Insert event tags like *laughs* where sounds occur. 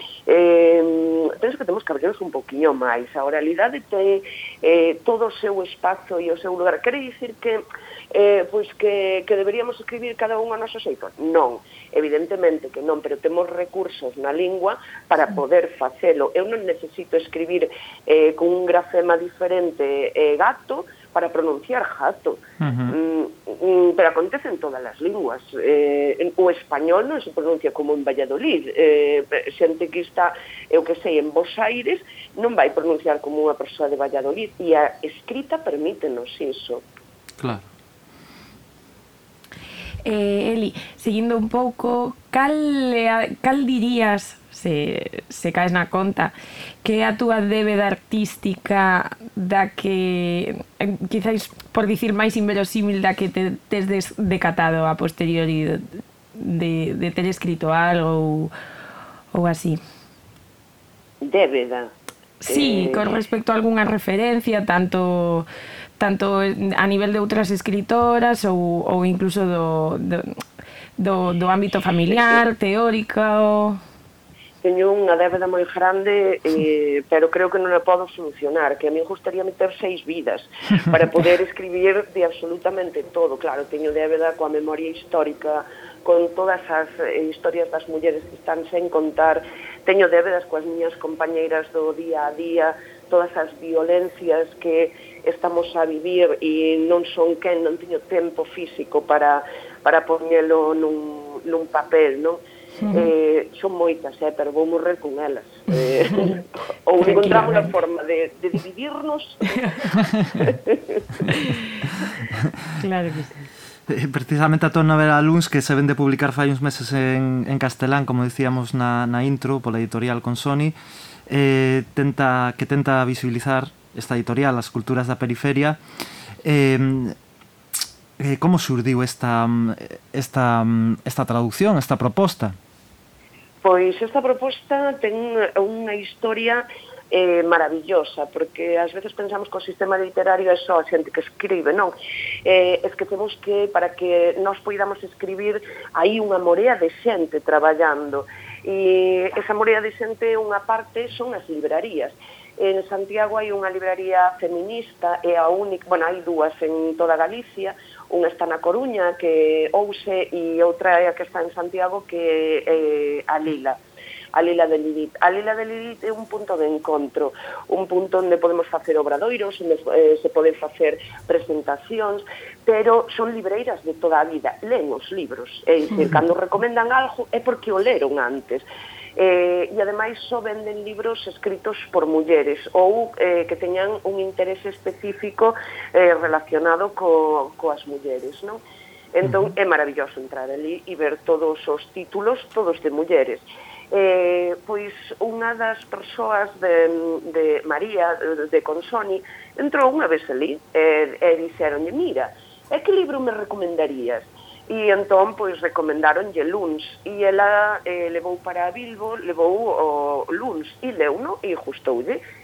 eh, penso que temos que abrirnos un poquinho máis. A oralidade ten eh, todo o seu espazo e o seu lugar. Quere dicir que eh, pois que, que deberíamos escribir cada un a noso xeito? Non, evidentemente que non, pero temos recursos na lingua para poder facelo. Eu non necesito escribir eh, con un grafema diferente eh, gato, para pronunciar jato. Uh -huh. mm, mm, pero acontece en todas as linguas. Eh, en, o español non se pronuncia como en Valladolid. Eh, xente que está, eh, eu que sei, en Bos Aires non vai pronunciar como unha persoa de Valladolid. E a escrita permítenos iso. Claro. Eh, Eli, seguindo un pouco, cal, eh, cal dirías se, se caes na conta. Que é a túa débeda artística da que eh, quizáis por dicir máis inverosímil da que te tes des, decatado a posteriori de, de ter escrito algo ou, ou así? Débeda. Sí, eh... con respecto a algunha referencia, tanto tanto a nivel de outras escritoras ou, ou incluso do, do, do, do ámbito familiar, teórico teño unha débeda moi grande, eh, pero creo que non a podo solucionar, que a mí gustaría meter seis vidas *laughs* para poder escribir de absolutamente todo. Claro, teño débeda coa memoria histórica, con todas as eh, historias das mulleres que están sen contar, teño débedas coas miñas compañeiras do día a día, todas as violencias que estamos a vivir e non son quen, non teño tempo físico para, para poñelo nun, nun papel, non? -huh. eh, son moitas, eh, pero vou morrer con elas. *laughs* Eh, ou encontramos a forma de, de dividirnos. *laughs* claro que sí. Eh, precisamente a tua novela Luns que se vende publicar fai uns meses en, en castelán como dicíamos na, na intro pola editorial con Sony eh, tenta, que tenta visibilizar esta editorial as culturas da periferia eh, eh, como surdiu esta, esta, esta traducción, esta proposta? Pois esta proposta ten unha historia eh, maravillosa, porque ás veces pensamos que o sistema literario é só a xente que escribe, non? Eh, esquecemos que para que nós poidamos escribir hai unha morea de xente traballando, e esa morea de xente unha parte son as librarías. En Santiago hai unha libraría feminista, e a única, bueno, hai dúas en toda Galicia, unha está na Coruña, que Ouse, e outra é a que está en Santiago, que é eh, a Lila. A Lila de Lidit. A Lila de Lidit é un punto de encontro, un punto onde podemos facer obradoiros, onde eh, se poden facer presentacións, pero son libreiras de toda a vida, leen os libros, é dicir, cando recomendan algo é porque o leron antes, eh, e ademais só venden libros escritos por mulleres ou eh, que teñan un interese específico eh, relacionado co, coas mulleres, non? Entón, é maravilloso entrar ali e ver todos os títulos, todos de mulleres. Eh, pois unha das persoas de, de María, de Consoni, entrou unha vez ali e, e dixeronlle, mira, é que libro me recomendarías? e entón pois recomendaronlle Luns e ela eh, levou para Bilbo, levou o Luns e leuno e gustoulle.